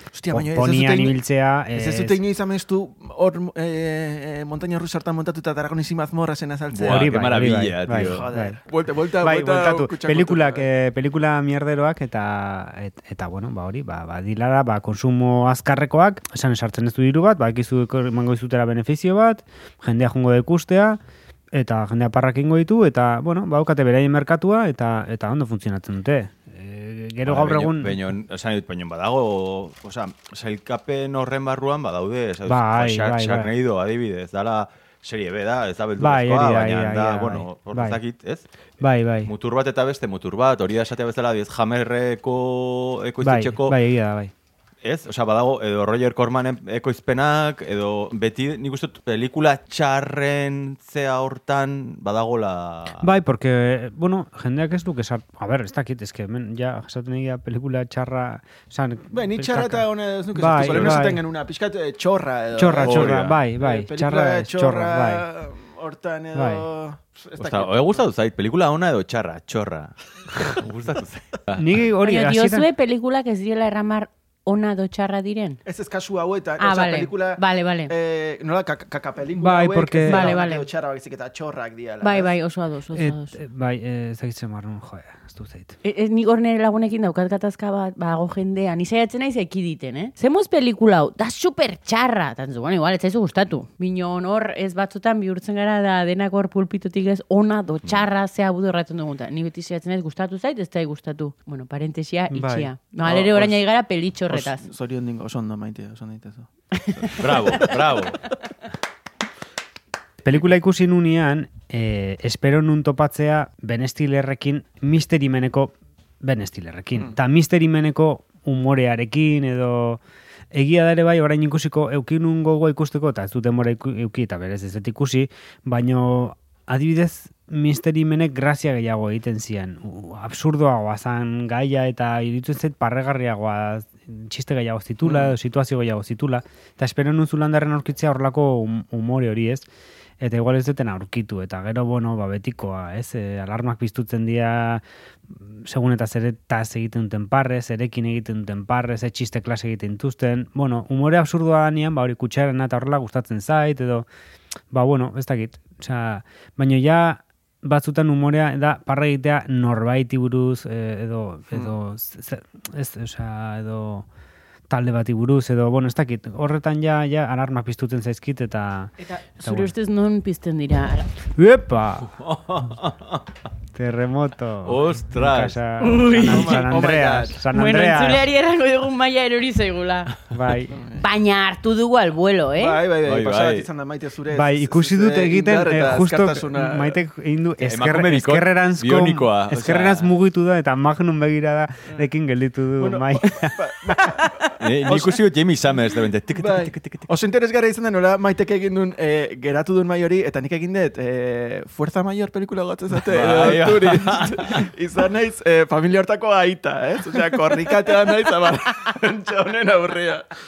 Hostia, baina ez Ponian zuten- ibiltzea, Ez ez ez- dute inoiz amestu hor eh, eh, montaña rusa hartan montatuta Dragonis y mazmorrasen azaltzea. Buah, Hori qué bai, hori bai, maravilla, bai. tío. Joder. Bai. Vuelta, vuelta, bai, vuelta, bueltatu. kutsakutu. Pelikulak, eh, pelikula mierderoak eta et, eta bueno, ba hori, ba badilara, ba konsumo azkarrekoak, esan esartzen ez du diru bat, ba ekizu emango izutera benefizio bat, jendea jongo da ikustea eta jendea parrak ingo ditu eta bueno, badukate beraien merkatua eta eta ondo funtzionatzen dute. E, gero gaur egun Baina, esan dut, baina badago, osea, sailkapen horren barruan badaude, esan dut, Bai, Shark- bai, bai. Sharknado adibidez, dala serie B da, ez da Bai, beldurrezkoa, hori da, baina hori da, da, hori da, bueno, bai. hor Bai. ez dakit, ez? bai, bai. Mutur bat eta beste mutur bat, hori da esatea bezala, diez jamerreko Bai, ekoiztetxeko, bai, egia da, bai. ez? Osea, badago, edo Roger Cormanen ekoizpenak, edo beti, nik uste, dut, pelikula txarren zea hortan badagola... Bai, porque, bueno, jendeak ez duke sar... A ber, ez dakit, ez que, men, ja, jasaten egia pelikula txarra... San, Bai, ni txarra eta hona ez nuke Bai, zertuko. Lehen bai. esaten genuna, pixkat eh, txorra edo. Txorra, Hori txorra, da. bai, bai, Eh, pelikula txarra, ez, txorra, bai. Hortan edo... Bai. Ez Osta, dakit. oe gustatu zait, pelikula ona edo txarra, txorra. gustatu zait. Ni hori, Baina hasieran- diozue pelikulas ez diela erramar ona do txarra diren. Ez ez kasu hauetan, Ah, ah, vale, pelikula... vale, vale. Eh, nola, kak, kakapelin Bai, hauek, porque- ez dira Vale, onak vale. edo Txarra baizik eta txorrak diala. Bai, bai, oso ados, oso ados. Et, eh, bai, eh, ez dakit zemarrun, joe, ez du zait. E, e, nik hor nire lagunekin daukat gatazka bat, bago jendea, ni saiatzen naiz ekiditen, eh? Zemoz pelikula hau, da super txarra, tantzu, bueno, igual, ez zaizu gustatu. Bino honor, ez batzutan bihurtzen gara da denak hor pulpitutik ez ona do txarra zea budu erraten dugun. Ta Ni beti saiatzen naiz gustatu zait, ez da gustatu. Bueno, parentesia itxia. No, alere Os- orain ari gara pelitxorretaz. Os- Zorion dingo, oso ondo maite, oso ondo ditezu. Bravo, bravo. Pelikula ikusi nunean, eh, espero nun topatzea Ben Stillerrekin, Mystery Meneko Ben Stillerrekin. Ta Mystery Meneko umorearekin edo egia da ere bai orain ikusiko eukinun gogoa ikusteko eta ez dut denbora iku- euki eta berez ez dut ikusi, baino adibidez misterimenek grazia gehiago egiten zian. U- Absurdoagoa zan gaia eta iruditzen zait parregarriagoa txiste gehiago zitula, edo situazio gehiago zitula. Eta espero nun zulandarren aurkitzea horlako hum- humore hori ez. Eta igual ez duten aurkitu, eta gero, bueno, ba, betikoa, ez? E, alarmak piztutzen dira, segun eta zeretaz egiten duten parrez, erekin egiten duten parrez, etxiste klase egiten dituzten. Bueno, humore absurdoa nian, ba hori kutsaren eta horrela gustatzen zait, edo, ba bueno, ez dakit. Osea, baina ja batzutan umorea da parra egitea norbaiti buruz eh, edo edo ze- ze- ez, osea, edo talde bati buruz edo bueno, ez dakit. Horretan ja ja alarma piztuten zaizkit eta Eta bueno. zure ustez non pizten dira? Epa! Terremoto. Ostras. Casa- Ui. San, Oh my- oh San my Andreas. God. San Bueno, Andreas. entzuleari erango dugun maia erori zaigula. Bai. Baina hartu dugu al vuelo, eh? Bai, bai, bai, Bai, pasa bai. bat izan da maite zure. Bai, ez- ikusi ez- dut eh, egiten, indar eh, eta justo azkartasuna- maitek egin du esker, Eh, emakume biko- eskerreranzko, bionikoa, osea. eskerrerantz mugitu da eta magnum begira da, dekin gelditu du bai. Bueno, mai. Ni ni ikusi dut Jamie Summers, de bente, tik, Bai. tik, tik, tik, tik. Oso interesgarra izan da nola maitek egin duen, eh, geratu duen mai hori, eta nik egin dut, eh, Fuerza Mayor pelikula gotzen zate, Bai. edo turist. izan naiz, eh, familia hortako aita, ez? Osea, korrikatea naiz, abar, honen aurria.